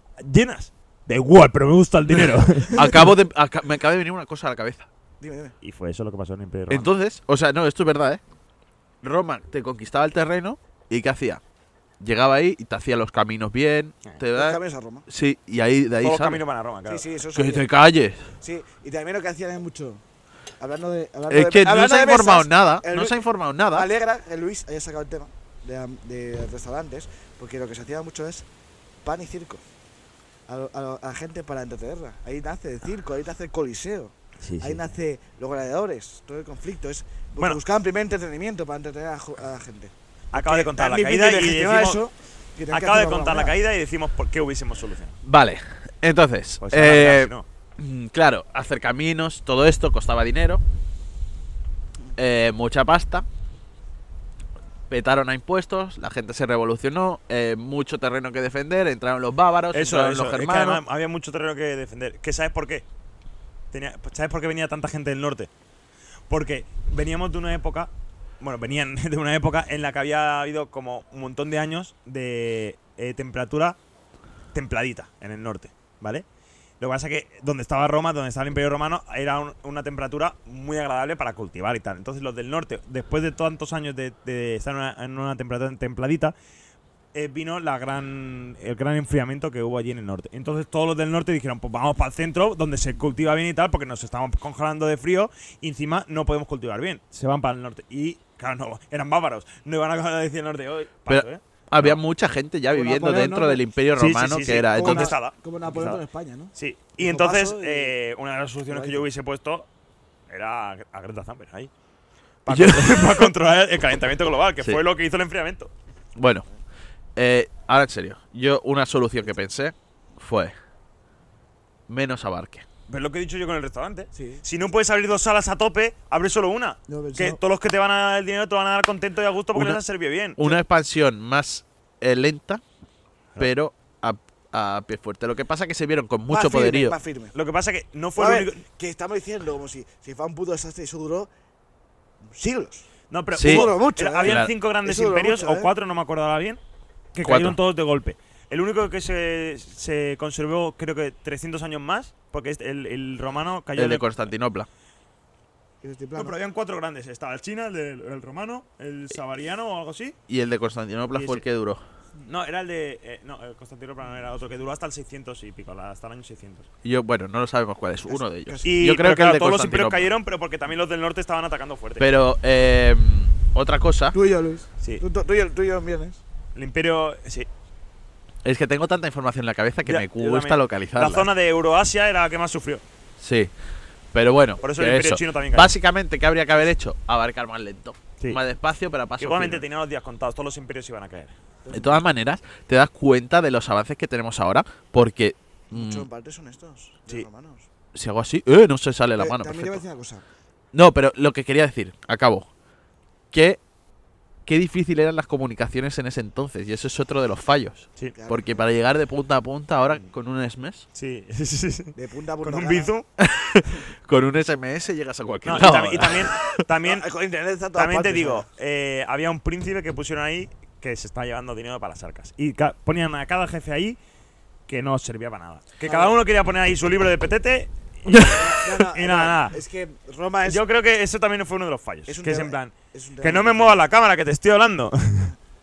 llenas, da igual, pero me gusta el dinero. Acabo de, aca- me acaba de venir una cosa a la cabeza. Dime, dime. y fue eso lo que pasó en Imperio Romano. Entonces, o sea, no, esto es verdad, ¿eh? Roma te conquistaba el terreno y ¿qué hacía? Llegaba ahí y te hacía los caminos bien, te Los da, caminos a Roma. sí, y ahí de ahí Todos los sale. caminos van a Roma, claro. Sí, sí, eso Que sabía. te calles. Sí, y también lo que hacían es mucho. Hablando de. Hablando Es de- que no hablando se ha de informado mesas, nada, el no Luis- se ha informado nada. Alegra que Luis haya sacado el tema de, am- de restaurantes, porque lo que se hacía mucho es pan y circo. A, lo- a lo- a la gente para entretenerla. Ahí nace el circo, ahí nace el coliseo, Sí, sí. ahí nace los gladiadores, todo el conflicto. Es, porque Bueno. buscaban primer entretenimiento para entretener a, la ju- a la gente. Eh, Acaba de contar la Tan difícil caída y de gestionar decimos, eso, que tenían que acaba de hacerlo contar alguna la manera. caída y decimos por qué hubiésemos solucionado. Vale, entonces, Pues ahora ya, eh, si no. Mm, Claro, hacer caminos, todo esto costaba dinero, eh, mucha pasta, Petaron a impuestos, la gente se revolucionó, eh, mucho terreno que defender, entraron los bávaros, Eso, entraron eso. los Es que germanos. además había mucho terreno que defender. ¿Que sabes por qué? Tenía- ¿Sabes por qué venía tanta gente del norte? Porque veníamos de una época. Bueno, venían de una época en la que había habido como un montón de años de eh, temperatura templadita en el norte, ¿vale? Lo que pasa es que donde estaba Roma, donde estaba el Imperio Romano, era un- una temperatura muy agradable para cultivar y tal. Entonces los del norte, después de tantos años de, de estar en una, en una temperatura templadita, eh, vino la gran, el gran enfriamiento que hubo allí en el norte. Entonces todos los del norte dijeron, pues vamos para el centro, donde se cultiva bien y tal, porque nos estamos congelando de frío y encima no podemos cultivar bien. Se van para el norte. Y claro, no, eran bávaros. No iban a decir el norte hoy. Pero- paso, ¿eh? Había mucha gente ya Con viviendo Napoleón, dentro ¿no? del imperio Sí, sí, romano sí, sí. que era. Una- Como, Entonces, contestada. Na- como Napoleón en Contestada. España, ¿no? Sí, y Hizo entonces paso y- eh, una de las soluciones que yo hubiese puesto era a Gre- a Greta Thunberg ahí. Para, Yo- con- para controlar el calentamiento global, que Sí. fue lo que hizo el enfriamiento. bueno, eh, ahora en serio, yo una solución que pensé fue menos abarque. ¿Ves lo que he dicho yo con el restaurante? Sí. Si no puedes abrir dos salas a tope, abre solo una. Yo he que pensado- todos los que te van a dar el dinero te van a dar contento y a gusto porque Una- les has servido bien. Una expansión más eh, lenta, pero a, a pie fuerte. Lo que pasa es que se vieron con mucho Más firme, poderío. Más firme. Lo que pasa que no A fue ver, el único. que estamos diciendo como si, si fue un puto desastre y eso duró siglos. No, pero Sí. hubo- Duró mucho, era- ¿eh? habían Claro. cinco grandes Eso duró imperios, mucho, o ¿eh? cuatro, no me acordaba bien, que Cuatro. cayeron todos de golpe. El único que se, se conservó, creo que 300 años más, porque este- el, el romano cayó El de de- Constantinopla. Que estoy No, plano. Eh, pero habían cuatro grandes. Estaba el China, el, del- el romano, el sabariano o algo así. Y el de Constantinopla Sí, fue sí. el que duró. mm. No, era el de... eh, no, el Constantinopla no era otro, que duró hasta el 600 y pico, la- hasta el año 600. Y Yo, bueno, no lo sabemos cuál es, uno de ellos. Y, Yo creo pero que claro, el de todos los imperios Constantinopla. cayeron, pero porque también los del norte estaban atacando fuerte. Pero eh, otra cosa Tú y yo, Luis. sí, Tú, tú- tú y yo, tú y yo en viernes. el imperio... Sí. es que tengo tanta información en la cabeza que Ya, me yo también. cuesta La localizarla. zona de Euroasia era la que más sufrió. Ah, Sí. Pero bueno, Por eso que el imperio eso. chino también cayó. básicamente, ¿qué habría que haber hecho? Abarcar más lento. Sí. Más despacio, pero a paso Igualmente firme. tenían los días contados, todos los imperios iban a caer. De todas maneras, te das cuenta de los avances que tenemos ahora, porque mm, Son parte son estos, los Sí. romanos. si hago así, ¡eh! no se sale la Eh, mano. también te voy a perfecto. decir una cosa. No, pero lo que quería decir, acabo. Que qué difícil eran las comunicaciones en ese entonces, y eso es otro de los fallos. Sí. Claro, Porque claro. para llegar de punta a punta ahora con un SMS, Sí, sí, sí, sí. De punta a punta. Con un cara. bizum. con un SMS llegas a cualquier No, y, lado. tam- y ahora. también, también, Ah, Con internet está a todas También te partes, digo, ahora. eh, había un príncipe que pusieron ahí que se estaba llevando dinero para las arcas. Y ca- ponían a cada jefe ahí que no servía para nada. Que cada uno quería poner ahí su libro de petete. ¿eh? No, no, y no, nada, nada. Es que Roma es. Yo creo que eso también fue uno de los fallos. es un que es tema- en plan, es un que tema no me complicado. mueva la cámara, que te estoy hablando.